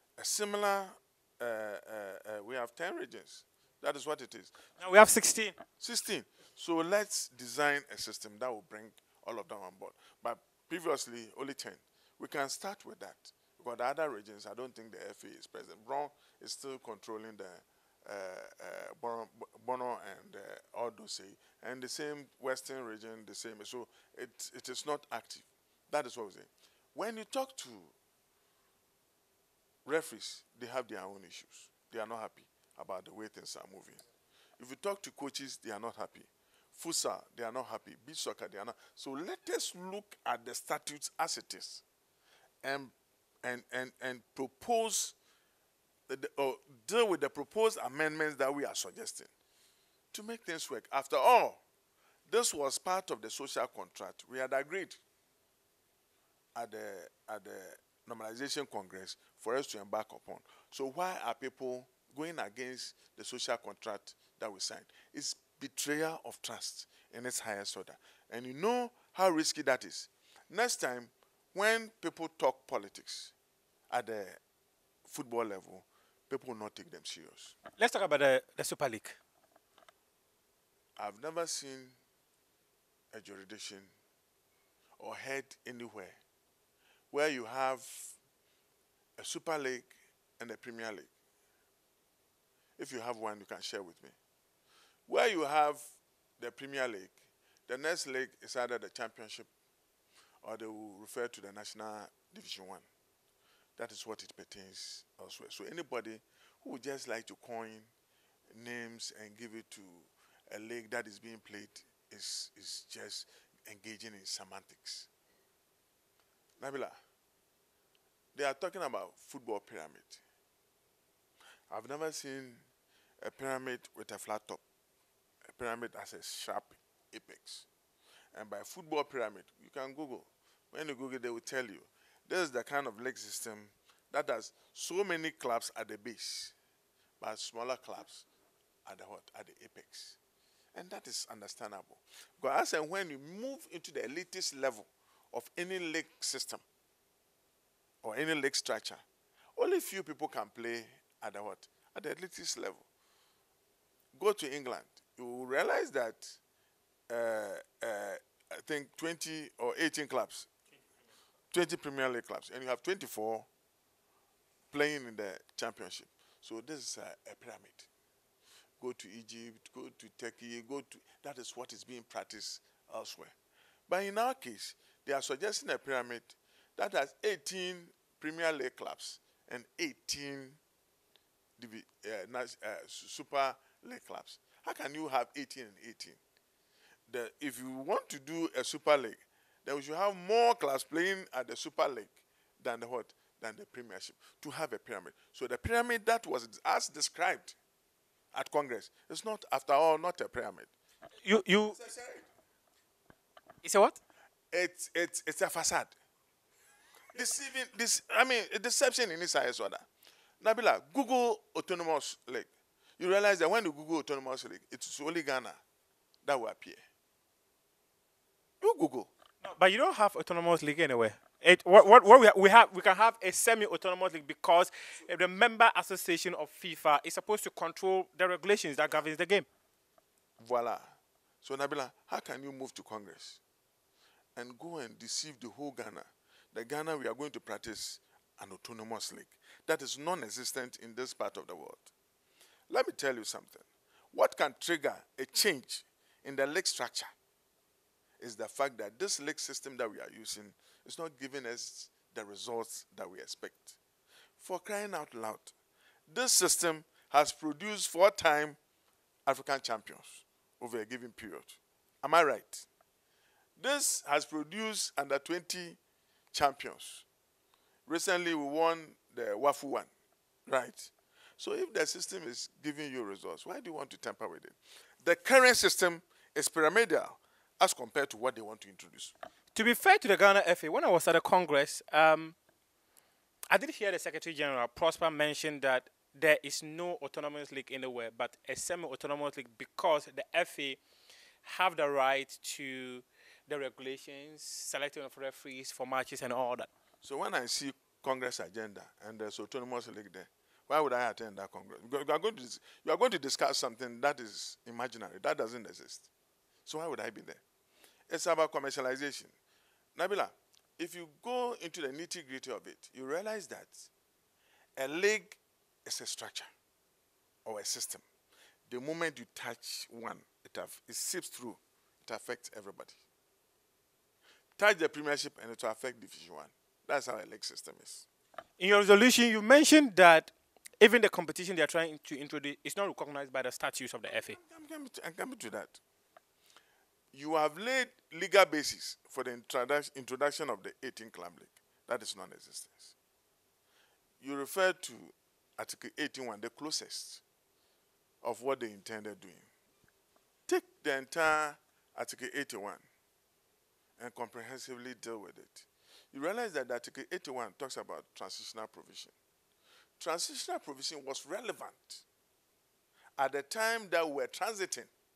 a similar, uh, uh, uh, we have 10 regions. That is what it is. Now we have 16. 16. So let's design a system that will bring all of them on board. But previously, only 10. We can start with that. Because the other regions, I don't think the FA is present. Brown is still controlling the uh, uh, Bono, Bono and uh, Odose, and the same Western region, the same. So it, it is not active. That is what we're saying. When you talk to referees, they have their own issues. They are not happy about the way things are moving. If you talk to coaches, they are not happy. Fusa, they are not happy. Beach soccer, they are not. So let us look at the statutes as it is and, and, and, and propose the, or deal with the proposed amendments that we are suggesting to make things work. After all, this was part of the social contract we had agreed at the, at the normalization congress for us to embark upon. So why are people going against the social contract that we signed? It's betrayal of trust in its highest order. And you know how risky that is. Next time, when people talk politics at the football level, people will not take them serious. Let's talk about the, the Super League. I've never seen a jurisdiction or heard anywhere where you have a Super League and a Premier League. If you have one, you can share with me. Where you have the Premier League, the next league is either the Championship or they will refer to the National Division 1. That is what it pertains elsewhere. So anybody who would just like to coin names and give it to a league that is being played is, is just engaging in semantics. Nabila, they are talking about football pyramid. I've never seen a pyramid with a flat top. A pyramid has a sharp apex. And by football pyramid, you can Google. When you Google, they will tell you. This is the kind of leg system that has so many clubs at the base, but smaller clubs at the what? At the apex. And that is understandable. Because and when you move into the elitist level of any league system or any league structure, only few people can play at the what? At the elitist level. Go to England, you will realize that uh, uh, I think 20 or 18 clubs, 20 Premier League clubs, and you have 24 playing in the championship. So this is a, a pyramid go to Egypt, go to Turkey, go to that is what is being practiced elsewhere. But in our case, they are suggesting a pyramid that has 18 Premier League clubs and 18 uh, uh, Super League clubs. How can you have 18 and 18? The, if you want to do a Super League, then we should have more clubs playing at the Super League than the what? Than the Premiership to have a pyramid. So the pyramid that was as described at Congress. It's not, after all, not a pyramid. You, you. It's a what? It's it's it's a facade. Deceiving this, I mean, deception in this highest order. Nabila, Google autonomous lake. You realize that when you Google autonomous lake, it's only Ghana that will appear. You Google. No, but you don't have autonomous league anywhere. It, what, what, what we, we have we can have a semi-autonomous league because the member association of FIFA is supposed to control the regulations that governs the game. Voila. So Nabila, how can you move to Congress and go and deceive the whole Ghana? The Ghana we are going to practice an autonomous league that is non-existent in this part of the world. Let me tell you something. What can trigger a change in the league structure is the fact that this league system that we are using is not giving us the results that we expect. For crying out loud, this system has produced four time African champions over a given period. Am I right? This has produced under 20 champions. Recently, we won the WAFU one, right? So, if the system is giving you results, why do you want to tamper with it? The current system is pyramidal as compared to what they want to introduce. To be fair to the Ghana FA, when I was at the Congress, um, I did hear the Secretary General Prosper mention that there is no autonomous league anywhere, but a semi-autonomous league because the FA have the right to the regulations, selecting of referees for matches and all that. So when I see Congress agenda and there's autonomous league there, why would I attend that Congress? You are going to, you are going to discuss something that is imaginary, that doesn't exist. So why would I be there? It's about commercialization. Nabila, if you go into the nitty gritty of it, you realize that a league is a structure or a system. The moment you touch one, it, have, it seeps through, it affects everybody. Touch the premiership and it will affect Division 1. That's how a league system is. In your resolution, you mentioned that even the competition they are trying to introduce is not recognized by the statutes of the FA. I'm to, I'm coming to that you have laid legal basis for the introduction of the 18 club league. That is non-existence. You refer to Article 81, the closest of what they intended doing. Take the entire Article 81 and comprehensively deal with it. You realize that Article 81 talks about transitional provision. Transitional provision was relevant at the time that we were transiting